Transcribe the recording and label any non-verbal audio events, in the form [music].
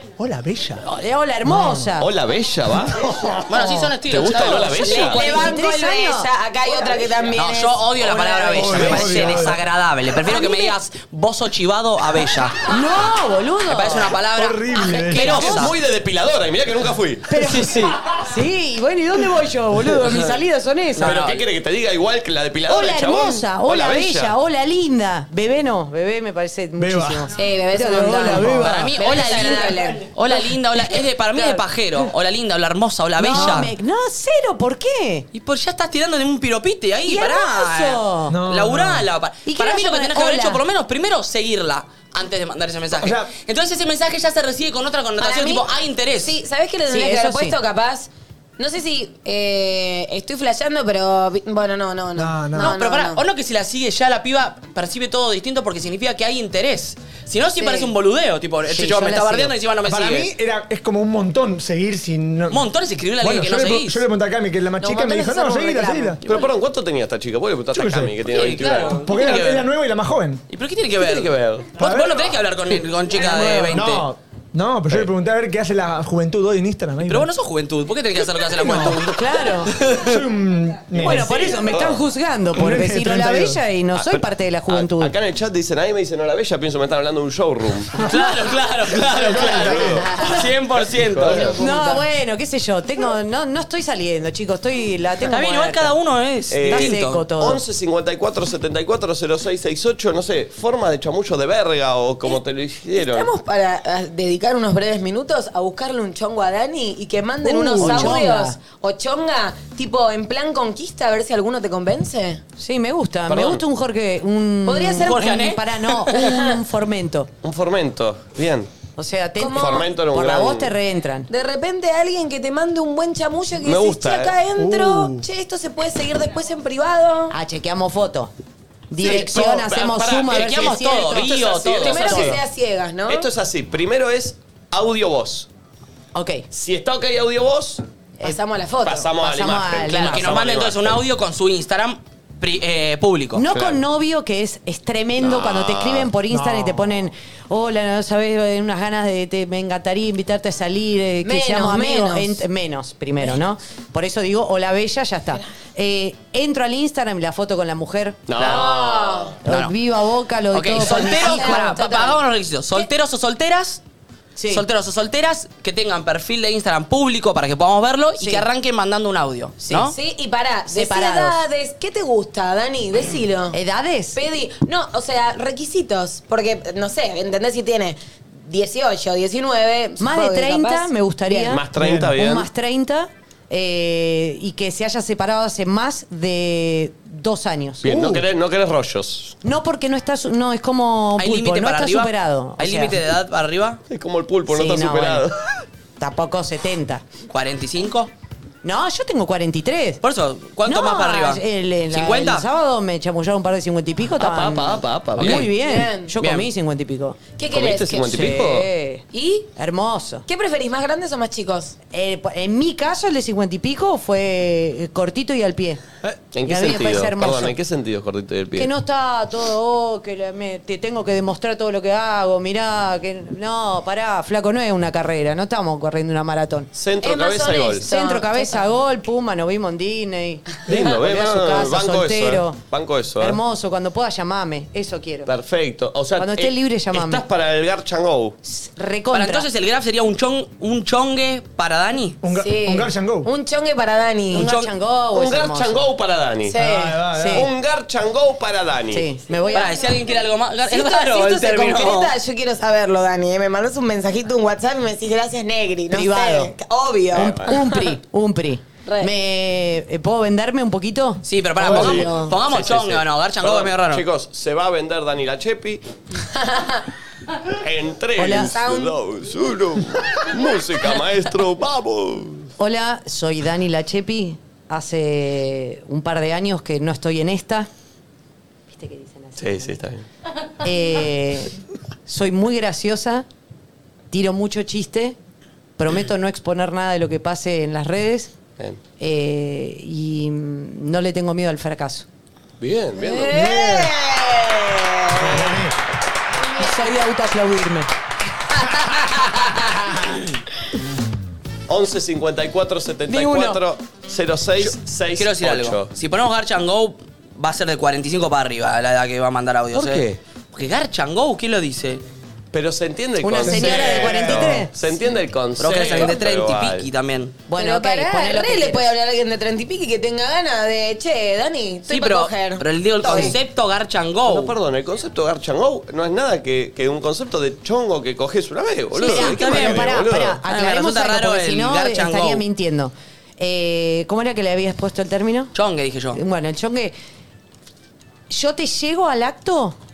Hola, bella. Hola, hola, hermosa. Hola, bella, va. Bueno, sí son estilos. ¿Te gusta claro. el hola Yo bella? tengo Le banco el 43 años. bella. Acá hay otra que también No, es- yo odio la palabra bella, odio, me parece odio, odio. desagradable. Prefiero que me digas vos o chivado a bella. No, boludo. Me parece una palabra Horrible. Es asquerosa. muy de depiladora y mirá que nunca fui. Sí, sí. Sí, bueno, ¿y dónde voy yo, boludo? Mis salidas son esas. Pero ¿qué quiere que te diga igual que la depiladora, Hola chabón? hermosa, hola, bella, hola linda. Bebé no, bebé me parece Beba. muchísimo. Eh, bebé, eso no Hola, está. beba. Para mí, Pero hola es linda, agradable. hola linda, hola, es de, para mí es de pajero. Hola linda, hola hermosa, hola bella. No, me- no, cero, ¿por qué? Y por ya estás tirando de un piropite ahí, Y pará. hermoso. No, Laburala. Pa- ¿Y qué para vas mí a lo que poner? tenés que haber Hola. hecho, por lo menos, primero seguirla antes de mandar ese mensaje. O sea- Entonces ese mensaje ya se recibe con otra Para connotación, mí- tipo, "Ah, hay interés. Sí, ¿sabés qué le Sí, tendría que haber eso sí. puesto capaz? No sé si eh, estoy flasheando, pero vi- bueno, no, no, no. No, no. No, pero pará, o no que si la sigue ya la piba percibe todo distinto porque significa que hay interés. Si no, sí, Sí. parece un boludeo, tipo, el Sí, chico yo me la está sigo. bardeando y encima no me Para sigue. mí era, es como un montón seguir sin. No. Montones escribirle a alguien Bueno, yo, le, que no pre- seguís. yo le pregunté a Cami, que es la más No, chica, me montones dijo: es hacer No, un seguila, reclamo. seguila. Pero perdón, ¿cuánto tenía esta chica? Vos le preguntaste Yo a qué sé. Cami, que tiene Sí, 21 claro. años. Porque ¿Qué era, tiene que es la ver? nueva y la más joven. ¿Y pero qué tiene que ver? tiene que ver? Vos, A vos ver. no tenés que hablar con, con chica de 20. No, no, pero yo le pregunté a ver qué hace la juventud hoy en Instagram. ahí. Pero vos no sos juventud, ¿por qué tenés que hacer lo que hace la juventud? No, [laughs] claro. Soy [laughs] un. Este, Bueno, por eso me están juzgando [laughs] por Un nene de decir hola 32. bella y no Ah, soy pero- parte de la a- juventud. acá en el chat dicen, ahí me dicen hola bella, pienso que me están hablando de un showroom. [laughs] Claro, claro, claro, claro. 100%. No, bueno, qué sé yo, tengo, no, no estoy saliendo, chicos, estoy, la tengo. Está bien, igual muerta. cada uno es Eh, seco distinto. todo. 11 54 74 06 68, no sé, forma de chamullo de verga o Eh, como te lo hicieron. Estamos para ah, dedicar unos breves minutos a buscarle un chongo a Dani y que manden Uh, unos o audios chonga. o chonga, tipo en plan conquista, a ver si alguno te convence. Sí, me gusta, me Perdón. gusta un Jorge, un Podría ser Jorge, Jorge Ané. para no, [laughs] un formento. Un formento, bien. O sea, te, ¿Cómo? Formento era un por la gran- voz te reentran. [laughs] De repente alguien que te mande un buen chamullo que Me dices, gusta, che, acá eh. entro, Uh. che, esto se puede seguir después en privado. Ah, chequeamos foto. Sí, Dirección, pero, hacemos pará, suma, a ver si chequeamos es cierto. todo, Esto es bio, así, todo. esto es Primero así. que sea ciegas, ¿no? Esto es así, primero es audio voz. Ok. Si está ok audio voz, Pasamos a la foto. pasamos, a la pasamos imagen. al- Claro, que nos Pasamos a la manden entonces un imagen. audio con su Instagram pri- eh, público. No Claro. con novio, que es, es tremendo cuando te escriben por Instagram y te ponen, hola, no sabes, eh, unas ganas de, te- me encantaría invitarte a salir, eh, que Menos, seamos amigos. menos. Ent- menos, primero, ¿no? Por eso digo, hola bella, ya está. Eh, entro al Instagram y la foto con la mujer, No. No, no. viva boca, lo de Ok, todo por mis solteros, hijos. pará, Total. pa- hagamos los requisitos. Solteros o solteras. Sí. Solteros o solteras que tengan perfil de Instagram público para que podamos verlo Sí. y que arranquen mandando un audio. ¿no? Sí, y pará, decí Separados. edades. ¿Qué te gusta, Dani? Decilo. ¿Edades? Pedí. No, o sea, requisitos. Porque, no sé, ¿entendés si tiene 18, 19? Más supongo de que 30 capaz. me gustaría. Más 30, bien. Un más 30 eh, y que se haya separado hace más de dos años. Bien, no, Uh. querés, no querés rollos. No porque no está, su- no es como ¿Hay pulpo, límite no para está arriba? superado. ¿Hay o sea, límite de edad para arriba? Es como el pulpo, no Sí, está no, superado. bueno. [laughs] Tampoco 70. ¿45? No, yo tengo 43. Por eso, ¿cuánto No, más para arriba? el- el- ¿50? El sábado me chamullaron un par de 50 y pico. Apa, estaban- apa, apa, apa, Muy bien. bien. Bien. Yo Bien. comí 50 y pico. ¿Qué ¿Comiste querés? 50 y ¿Qué- pico? Sí. ¿Y? Hermoso. ¿Qué preferís, más grandes o más chicos? Eh, po- en mi caso, el de 50 y pico fue eh, cortito y al pie. ¿En Y qué a mí me sentido? parece hermoso. Perdón, ¿en qué sentido, cortito del pie? Que no está todo, oh, que la- me- te tengo que demostrar todo lo que hago, mirá, que no, pará, flaco, no es una carrera, no estamos corriendo una maratón. Centro, Es más cabeza y gol. honesto. Centro, cabeza, gol, Puma, nos vimos en Disney. Lindo, ¿ves? Volvé a su No, no, no, casa, banco soltero. eso, eh. Banco eso, eh. Hermoso, cuando pueda llamame, eso quiero. Perfecto. O sea, eh, Cuando estés libre, llamame. Estás para el Garch and Go. Recontra. Bueno, entonces el graph sería un, chon, un chongue para Dani. Un, ga- Sí. un Garch and Go. Un chongue para Dani. Un chon- Garch and Go un es Garch hermoso. and Go para Dani. Sí. Ah, ah, ah. Sí. Un Garch and Go para Dani. Sí, me voy Pará, a... si alguien quiere algo más. Si es esto, raro si el esto se término. concreta, yo quiero saberlo, Dani. ¿eh? Me mandas un mensajito, un WhatsApp y me decís gracias, Negri. No Privado. sé. Obvio. Un, un [laughs] pri, un pri. Re. Me, eh, ¿Puedo venderme un poquito? Sí, pero pará, Obvio. pongamos, pongamos Sí, sí, chongue sí. o no. Garchan Perdón, es medio raro. Chicos, se va a vender Dani la [laughs] Chepi. en 3, Sound. 2, 1. Música, maestro, vamos. Hola, soy Dani Lachepi. Hace un par de años que no estoy en esta. ¿Viste que dicen así? Sí, sí, está bien. Eh, soy muy graciosa, tiro mucho chiste, prometo no exponer nada de lo que pase en las redes Bien, eh, y mm, no le tengo miedo al fracaso. bien. bien. Eh. Soy de autoaplaudirme. 11 54 74 06 Quiero decir algo. 68. Si ponemos Garch and Go, va a ser de 45 para arriba la edad que va a mandar audios. ¿Por ¿eh? qué? Porque Garch and Go, ¿quién lo dice? Pero se entiende el ¿Una concepto. señora de 43? Se entiende el concepto. Pero que es alguien de 30 y igual. piqui también. Bueno, ok, pero poné pará, lo re que le quieras. puede hablar a alguien de 30 y pico que tenga ganas de, che, Dani, estoy Sí, para pero, coger. pero el, digo, el Estoy. concepto Garch and Go. No, perdón, el concepto de Archangou no es nada que, que un concepto de chongo que coges una vez, boludo. Sí, sí, ¿De está qué bien, manera, pará, boludo? Pará, Ah, me aclaremos resulta algo, raro porque si el no Garch and estaría Go. mintiendo. Eh, ¿Cómo era que le habías puesto el término? Chongue, dije yo. Bueno, el chongue. Yo te llego al acto